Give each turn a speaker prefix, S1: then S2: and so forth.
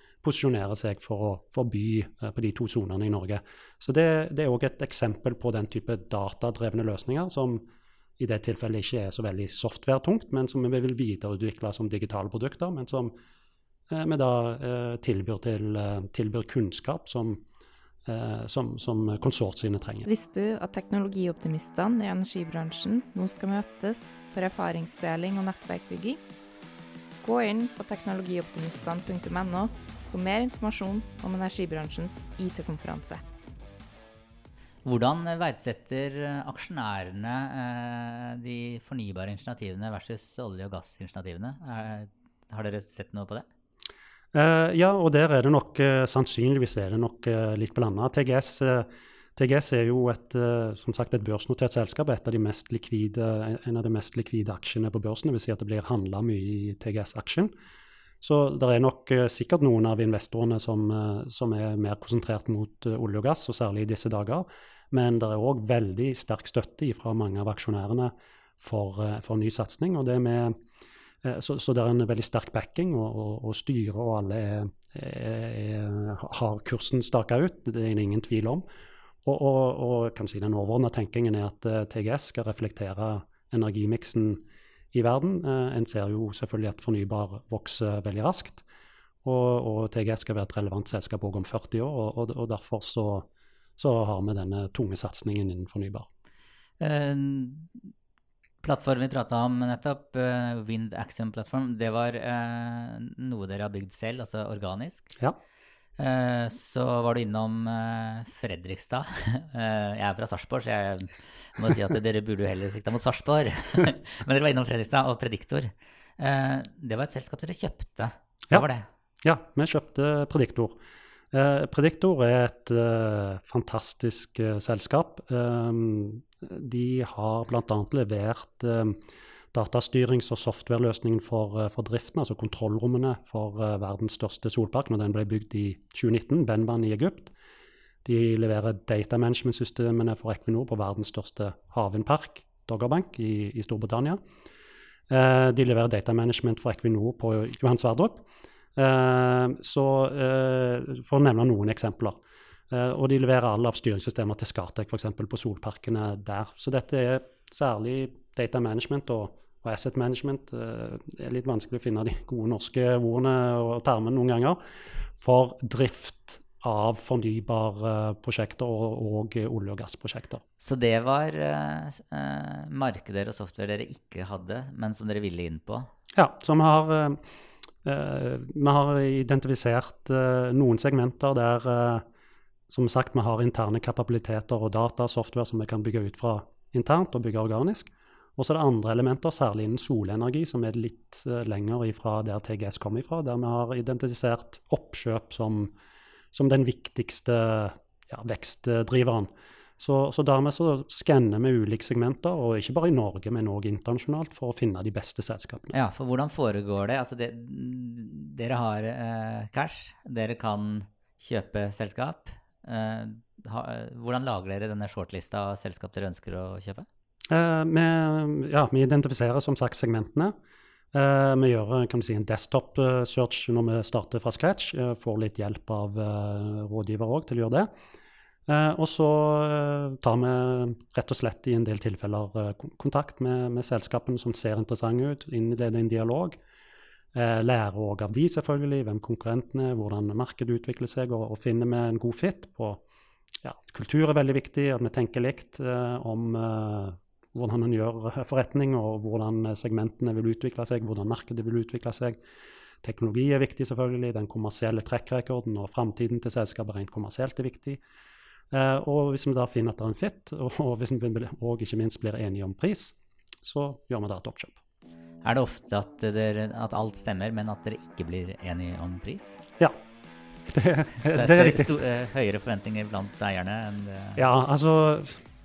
S1: posisjonerer seg for å forby eh, på de to sonene i Norge. Så det, det er òg et eksempel på den type datadrevne løsninger som i det tilfellet ikke er så veldig software-tungt, men som vi vil videreutvikle som digitale produkter, men som eh, vi da eh, tilbyr, til, tilbyr, kunnskap som, eh, som, som konsortiene trenger.
S2: Visste du at teknologioptimistene i energibransjen nå skal møtes for erfaringsdeling og nettverkbygging? Gå inn på teknologioptimistene.no for mer informasjon om energibransjens IT-konferanse.
S3: Hvordan verdsetter aksjonærene eh, de fornybare initiativene versus olje- og gassinitiativene? Har dere sett noe på det?
S1: Ja, og der er det nok sannsynligvis er det nok litt blanda. TGS, TGS, er jo et, som sagt et børsnotert selskap, et av de mest likvide, en av de mest likvide aksjene på børsen. Det vil si at det blir handla mye i TGS-aksjen. Så det er nok sikkert noen av investorene som, som, er mer konsentrert mot olje og gass, og særlig i disse dager. Men det er òg veldig sterk støtte fra mange av aksjonærene for, eh, for ny satsing. Eh, så, så, det er en veldig sterk backing, og, og, og styret og alle er, er, er, har kursen staka ut. Det er det ingen tvil om. Og, og si den overordna tenkingen er at eh, TGS skal reflektere energimiksen i verden. En ser jo selvfølgelig at fornybar vokser veldig raskt. Og, og TGS skal være et relevant selskap òg om 40 år. og, og derfor så så har vi denne tunge satsingen innen fornybar.
S3: Uh, plattformen vi prata om nettopp, uh, Wind Axiom Platform, det var uh, noe dere har bygd selv, altså organisk?
S1: Ja.
S3: Så var du innom Fredrikstad. jeg er fra Sarpsborg, så jeg må si at dere burde jo heller sikta mot Sarpsborg. Men dere var innom Fredrikstad og Prediktor. det var et selskap dere kjøpte Hva
S1: Ja.
S3: var det?
S1: Ja, vi kjøpte Prediktor. Eh, Prediktor er et eh, fantastisk eh, selskap. De har bl.a. levert datastyrings- og softwareløsningen for, eh, for driften, altså kontrollrommene for eh, verdens største solpark når den ble bygd i 2019, Benban i Egypt. De leverer data management-systemene for Equinor på verdens største havvindpark, Doggerbank i, i Storbritannia. Eh, de leverer data management for Equinor på Johan Sverdrup. Eh, så eh, For å nevne noen eksempler. Eh, og de leverer alle av styringssystemer til Scatec, f.eks. på solparkene der. Så dette er særlig data management og, og asset management. Eh, det er litt vanskelig å finne de gode norske ordene og termene noen ganger. For drift av fornybare prosjekter og, og olje- og gassprosjekter.
S3: Så det var eh, eh, markeder og software dere ikke hadde, men som dere ville inn på?
S1: Ja, så vi har, eh, eh, vi har identifisert eh, noen segmenter der eh, som sagt, vi har interne kapabiliteter og data software som vi kan bygge ut fra internt og bygge organisk. Og så er det andre elementer, særlig innen solenergi, som er litt eh, lenger ifra der TGS kom ifra, der vi har identifisert oppkjøp som, som den viktigste ja, vekstdriveren. Så, så dermed så skanner vi ulike segmenter, og ikke bare i Norge, men òg internasjonalt, for å finne de beste selskapene.
S3: Ja, for hvordan foregår det? Altså, det, dere har eh, cash, dere kan kjøpe selskap. Eh, ha, hvordan lager dere denne shortlista av selskap dere ønsker å kjøpe?
S1: Eh, vi, ja, vi identifiserer som sagt segmentene. Eh, vi gjør kan du si, en desktop-search når vi starter fra scratch. Eh, får litt hjelp av eh, rådgiver òg til å gjøre det. Eh, og så eh, tar vi rett og slett i en del tilfeller eh, kontakt med, med selskapene som ser interessante ut, innleder en dialog. Eh, lærer òg av de, selvfølgelig, hvem konkurrentene hvordan markedet utvikler seg, og, og finner vi en god fit på ja, kultur er veldig viktig, at vi tenker likt eh, om eh, hvordan en gjør forretning, og hvordan segmentene vil utvikle seg, hvordan markedet vil utvikle seg. Teknologi er viktig, selvfølgelig. Den kommersielle trekkrekorden og framtiden til selskapet rent kommersielt er viktig. Eh, og hvis vi da finner at det er en fit, og, og vi og ikke minst blir enige om pris, så gjør vi da et oppkjøp.
S3: Er det ofte at, dere, at alt stemmer, men at dere ikke blir enige om pris?
S1: Ja, det, det er
S3: er
S1: riktig.
S3: eh, høyere forventninger blant eierne enn det
S1: Ja, altså